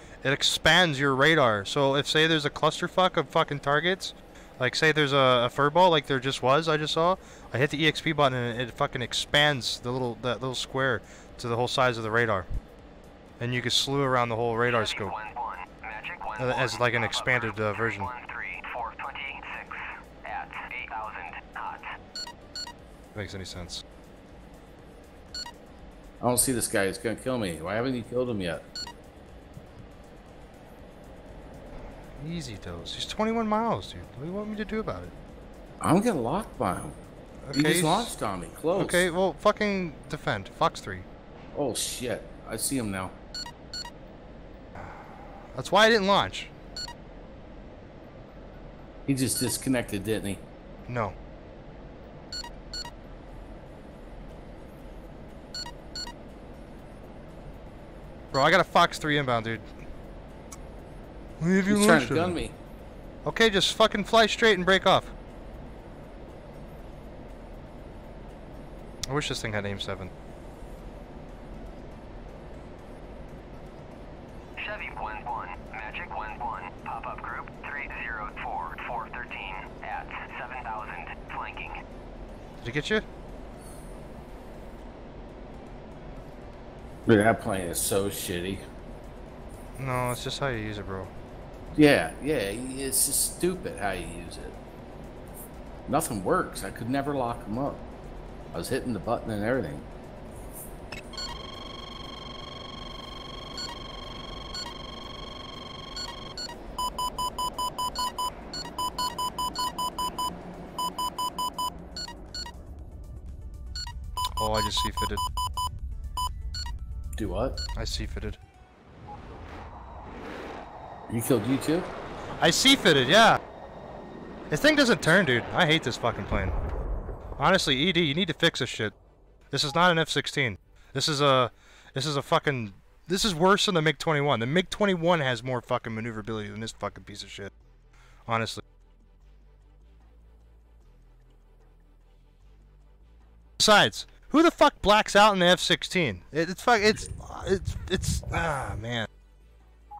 It expands your radar. So if say there's a clusterfuck of fucking targets, like say there's a, a furball like there just was, I just saw. I hit the EXP button and it fucking expands the little that little square to the whole size of the radar, and you can slew around the whole radar scope 1-1, Magic uh, 1-1, as like an expanded uh, version. 313-426 at 8,000 hot. Makes any sense? I don't see this guy. He's gonna kill me. Why haven't you killed him yet? Easy dose. He's 21 miles, dude. What do you want me to do about it? I'm getting locked by him. He Okay. just launched on me. Close. Okay, well, fucking defend. Fox 3. Oh shit! I see him now. That's why I didn't launch. He just disconnected, didn't he? No. Bro, I got a Fox 3 inbound, dude. Leave you He's trying to gun me. Okay, just fucking fly straight and break off. I wish this thing had aim 7. Chevy 1-1, Magic 1-1, pop-up group 304-413 at 7,000 flanking. Did he get you? Dude, that plane is so shitty. No, it's just how you use it, bro. Yeah, yeah, it's just stupid how you use it. Nothing works. I could never lock them up. I was hitting the button and everything. Oh, I just see fitted. Do what? I see fitted. You killed you too? I see fitted, yeah. This thing doesn't turn, dude. I hate this fucking plane. Honestly, ED, you need to fix this shit. This is not an F-16. This is a, this is a fucking, this is worse than the MiG-21. The MiG-21 has more fucking maneuverability than this fucking piece of shit. Honestly. Besides, who the fuck blacks out in the F-16? It, it's fuck, it's, it's, it's, ah, man.